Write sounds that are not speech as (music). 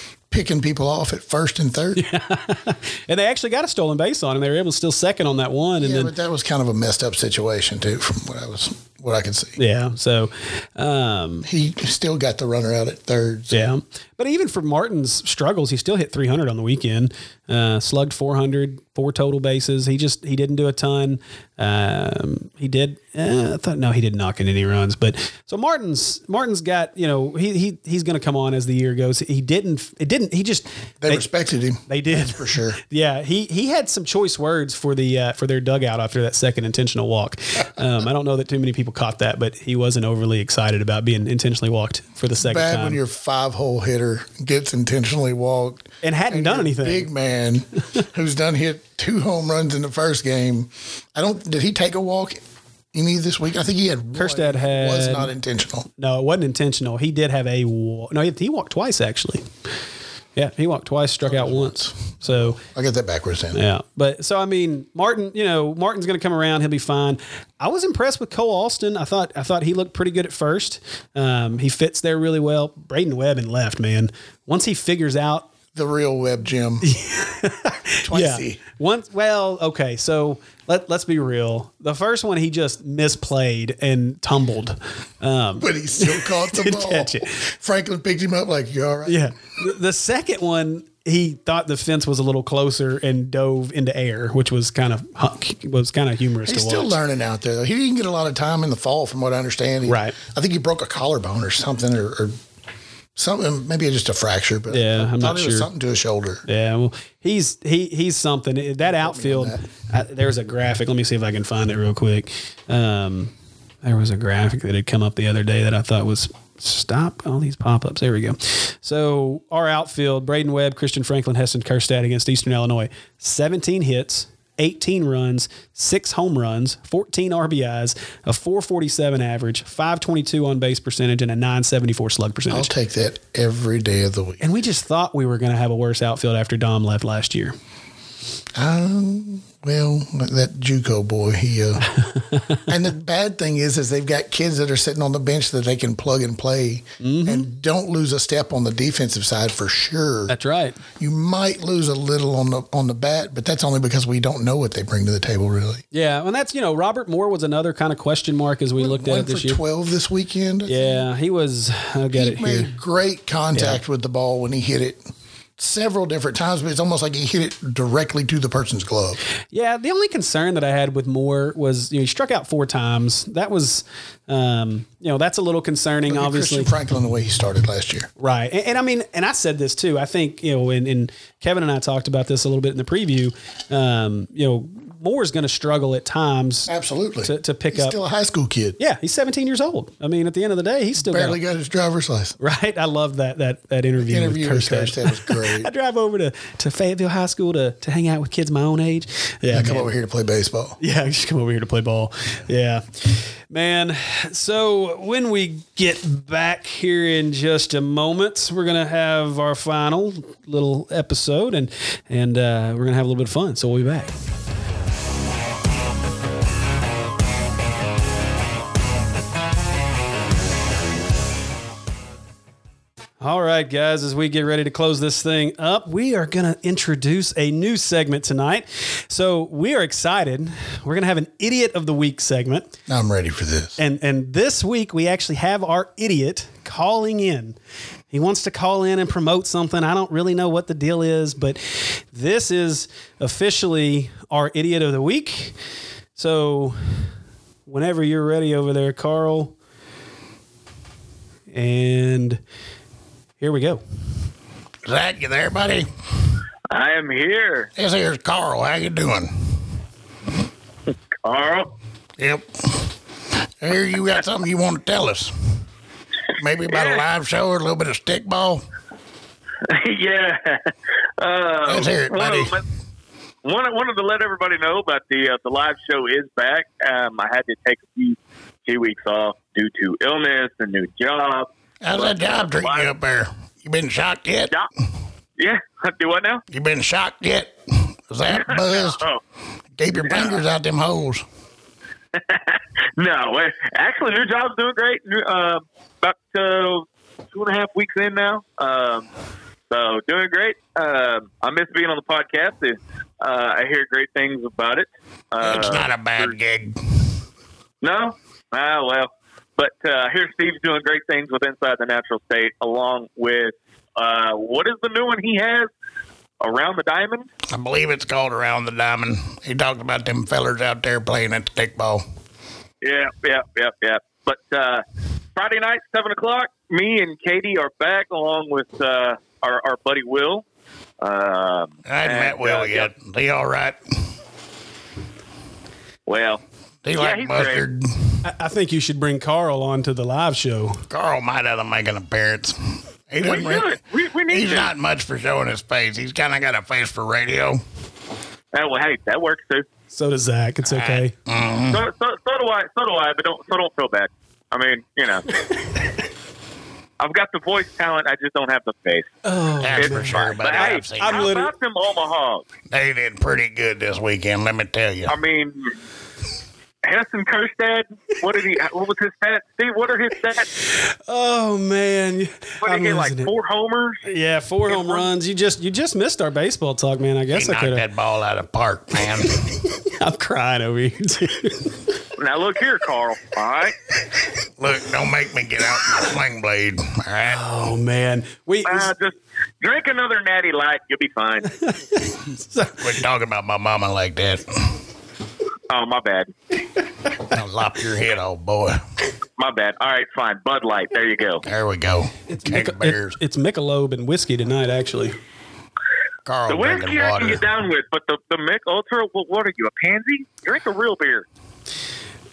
picking people off at first (laughs) and third. And they actually got a stolen base on him. They were able to still second on that one, and yeah, then but that was kind of a messed up situation too, from what I was what I could see. yeah. So, um, He still got the runner out at third. So yeah. But even for Martin's struggles, he still hit 300 on the weekend. Uh, slugged 400, four total bases. He just he didn't do a ton. Um, he did. Uh, I thought no, he didn't knock in any runs. But so Martin's Martin's got you know he he he's going to come on as the year goes. He didn't. It didn't. He just they, they, respected him. they did for sure. Yeah, he he had some choice words for the uh, for their dugout after that second intentional walk. Um, I don't know that too many people caught that, but he wasn't overly excited about being intentionally walked for the second Bad time when your five hole hitter gets intentionally walked. and hadn't and done your anything. (laughs) Big man who's done hit two home runs in the first game. I don't. Did he take a walk any this week? I think he had. one. Kerstad had- was not intentional. No, it wasn't intentional. He did have a walk. No, he, he walked twice actually. Yeah, he walked twice, struck out once. So I get that backwards then. yeah, but so I mean, Martin, you know, Martin's going to come around. He'll be fine. I was impressed with Cole Austin. I thought I thought he looked pretty good at first. Um, he fits there really well. Braden Webb and left man. Once he figures out, The real web gym. (laughs) yeah. Twice. he- Once, well, okay. So let let's be real. The first one he just misplayed and tumbled. Um, But he still caught (laughs) the Didn't ball. catch it. Franklin picked him up like, you all right? Yeah. The- The second one, he thought the fence was a little closer and dove into air, which was kind of hu- was kind of humorous He's to still watch. learning out there. though. He didn't get a lot of time in the fall, from what I understand. He- Right. I think he broke a collarbone or something, or, or something. Maybe just a fracture. But Yeah, I I'm thought not it was sure. something to his shoulder. Yeah, well, he's he he's something. It- That outfield, I, there's a graphic. Let me see if I can find it real quick. Um, there was a graphic that had come up the other day that I thought was stop all these pop ups. There we go. So our outfield: Braden Webb, Christian Franklin, Heston Kerstad against Eastern Illinois. 17 hits, 18 runs, six home runs, 14 RBIs, a 447 average, 522 on base percentage, and a 974 slug percentage. I'll take that every day of the week. and we just thought we were going to have a worse outfield after Dom left last year. Um, well, that JUCO boy, he. (laughs) Uh, and the bad thing is, is they've got kids that are sitting on the bench that they can plug and play, Mm-hmm. and don't lose a step on the defensive side for sure. That's right. you might lose a little on the on the bat, but that's only because we don't know what they bring to the table, really. Yeah, and that's you know Robert Moore was another kind of question mark as we looked at One it this for year. twelve this weekend. I yeah, he was. I'll get it think. made here. great contact with the ball when he hit it several different times, but it's almost like he hit it directly to the person's glove. Yeah, the only concern that I had with Moore was you know he struck out four times. That was, um, you know, that's a little concerning, obviously. Christian Franklin, the way he started last year. Right. And, and I mean, and I said this too. I think, you know, and, and Kevin and I talked about this a little bit in the preview. Um, you know, Moore's going to struggle at times. Absolutely. To- to pick He's up- still a high school kid. Yeah, he's 17 years old. I mean, at the end of the day, he's still got a- Barely got his driver's (laughs) license. right. I love that that that interview, Interview with with Kerstad. Kirsten was great. I drive over to, to Fayetteville High School to, to hang out with kids my own age. (laughs) Yeah, I come man. over here to play baseball. (laughs) Yeah, I just come over here to play ball. Yeah, man. So when we get back here in just a moment, we're gonna have our final little episode, and and uh, we're gonna have a little bit of fun. So we'll be back. All right, guys, as we get ready to close this thing up, we are going to introduce a new segment tonight. So we are excited. We're going to have an Idiot of the Week segment. I'm ready for this. And, and this week, we actually have our idiot calling in. He wants to call in and promote something. I don't really know what the deal is, but this is officially our Idiot of the Week. So whenever you're ready over there, Carl. And here we go. Zach, you there, buddy? I am here, Yes, here's Carl. How you doing? Carl. Yep. Here you got something you want to tell us. Maybe about a live show or a little bit of stickball. (laughs) yeah. Uh, Let's hear it, one buddy. of the- One, wanted to let everybody know about the uh, the live show is back. Um, I had to take a few few weeks off due to illness and new job. How's that job treating you up there? You been shocked yet? job. Yeah, (laughs) do (laughs) what now? You been shocked yet? Is (laughs) that buzzed? Oh Keep your fingers out them holes. no, eh, actually, new job's doing great. Uh, about uh, two and a half weeks in now, um, so doing great. Um, I miss being on the podcast. Uh, I hear great things about it. Uh, It's not a bad gig. No? Ah, well. But uh, here Steve's doing great things with Inside the Natural State, along with uh, what is the new one he has? Around the Diamond? I believe it's called Around the Diamond. He talked about them fellers out there playing at stickball. Yeah, yeah, yeah, yeah. But uh, Friday night, 7 o'clock, me and Katie are back, along with uh, our, our buddy Will. Um, I haven't and, met Will uh, yet. He all right? Well, He Yeah, like he's mustard. I, I think you should bring Carl on to the live show. Carl might have to make an appearance. He We doesn't really, should. We, we need he's to. not much for showing his face. He's kind of got a face for radio. Oh, well, hey, that works too. So does Zach. It's okay. So, so, so do I. So do I. But don't. So don't feel bad. I mean, you know, I've got the voice talent. I just don't have the face. Oh, That's It's for sure. fine. But, hey, I've seen I'm how liter- about them Omaha? they did pretty good this weekend. Let me tell you. I mean, Heston Kerstad. What did he? What was his stats? Steve, what are his stats? Oh man, What did I'm he get? Like losing it. four homers. Yeah, four home one- runs. You just you just missed our baseball talk, man. I he guess I knocked could have. that ball out of the park, (laughs) man. (laughs) I'm crying over here. dude. Now look here, Carl. (laughs) All right. Look, don't make me get out my sling blade. All right. oh man, we Uh, just drink another Natty Light. You'll be fine. Quit talking about my mama like that. oh, my bad. I'll lop your head, old boy. My bad. All right, fine. Bud Light. There you go. There we go. (laughs) it's, Keg Mic- it, beers. it's Michelob and whiskey tonight. Actually, Carl The drinking whiskey I can water. get down with, but the the Mick Ultra. What, what are you? A pansy? Drink a real beer.